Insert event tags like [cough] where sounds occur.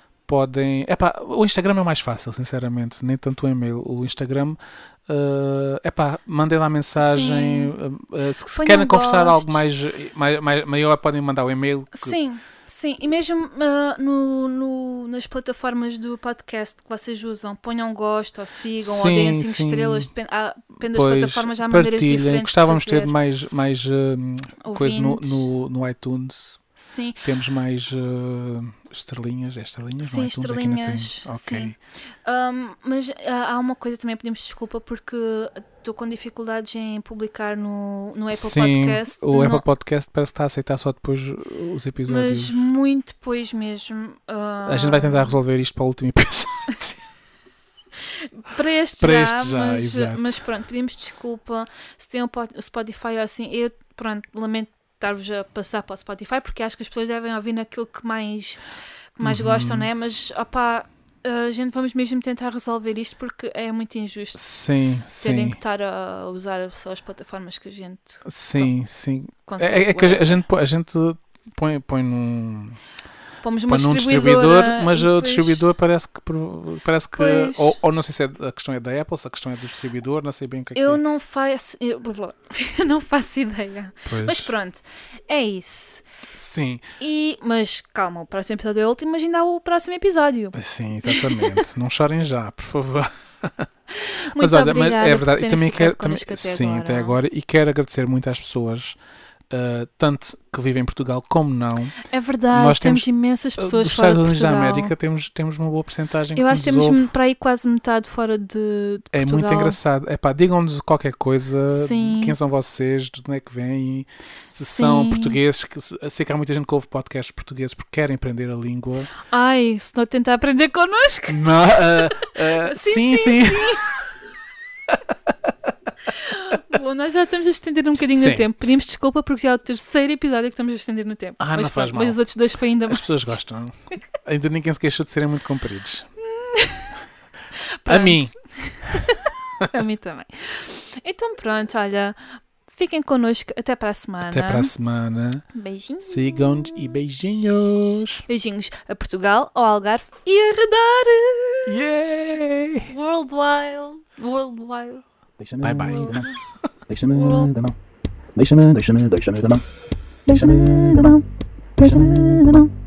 Podem. Epá, o Instagram é o mais fácil, sinceramente. Nem tanto o e-mail. O Instagram. ah, epá, mandem lá mensagem. ah, ah, se se Ponham querem conversar gostos. algo mais, mais, mais- maior, podem mandar o e-mail. que- Sim, sim. E mesmo ah, no, no- nas plataformas do podcast que vocês usam, ponham gosto ou sigam ou deem Sim, 5 sim. estrelas. Depende, há- depende das Pois, plataformas, há maneiras partilhem. diferentes. Gostávamos de de fazer. ter mais, mais hum, coisa no, Ouvintes. no, no iTunes. Sim. Temos mais hum, estrelinhas. É estrelinhas? Sim, no iTunes É que ainda tem. estrelinhas, sim. Ok. Ahm, mas ah, há uma coisa também pedimos desculpa porque estou com dificuldades em publicar no, no Apple Podcast. o Não- Apple Podcast parece que está a aceitar só depois os Mas episódios. muito depois mesmo. ah, A gente vai tentar resolver isto para o último [laughs] episódio. Para este Para já, este já, mas, exato. mas pronto, pedimos desculpa se tem o pod- o Spotify ou assim. Eu, pronto, lamento estar-vos a passar para o Spotify porque acho que as pessoas devem ouvir naquilo que mais, que mais Uhum. gostam, né? Mas, opá, a gente vamos mesmo tentar resolver isto porque é muito injusto Sim, terem sim. que estar a usar só as plataformas que a gente Sim, sim. consegue. É, é que a, whatever. gente, põe- a gente põe, põe num. Pomos uma põe num distribuidor, distribuidora mas e o depois- distribuidor parece que. prov- Parece que Pois. ou, ou não sei se é- a questão é da Apple, se a questão é do distribuidor, não sei bem o que é Eu que é. não faço. Eu, blá, blá, [laughs] eu não faço ideia. Pois. Mas pronto, é isso. Sim, E, mas calma, o próximo episódio é o último, mas ainda há o próximo episódio. sim, exatamente. não chorem já, por favor. Muito mas olha, mas obrigada é verdade, por e também terem ficado quero. Também, connosco até sim, agora. até agora. E quero agradecer muito às pessoas, ah, tanto que vivem em Portugal como não. É verdade, Nós temos, temos- imensas pessoas Dos fora Estados de Unidos da Portugal. América temos, temos uma boa porcentagem Eu acho que que nos temos ouve. para aí quase metade fora de, de É muito Portugal. engraçado. Epá, digam-nos qualquer coisa. Sim. Quem são vocês? De onde é que vêm? Se Sim. são portugueses. Que, se- eu sei que há muita gente que ouve podcasts portugueses porque querem aprender a língua. Ai, se não tentar [laughs] aprender connosco. Não, ah, ah, sim, Sim, sim, Bom, nós já estamos a estender um bocadinho no Sim. tempo. Pedimos desculpa porque já é o terceiro episódio que estamos a estender no tempo. Ah, mas, não faz pronto, mal. mas os outros dois foi ainda As mais. pessoas gostam. Ainda ninguém se queixou de serem muito compridos. a Pronto. mim. a mim também. Então pronto, olha, fiquem connosco até para a semana. Até para a semana. Beijinhos. Sigam-nos e beijinhos. Beijinhos a Portugal, ao Algarve e arredores. Yay! Worldwide. Worldwide. Deixa-me Bye, bye. da mão. Deixa-me da mão. Deixa-me, deixa-me, deixa-me da mão. Deixa-me da mão. Deixa-me da mão.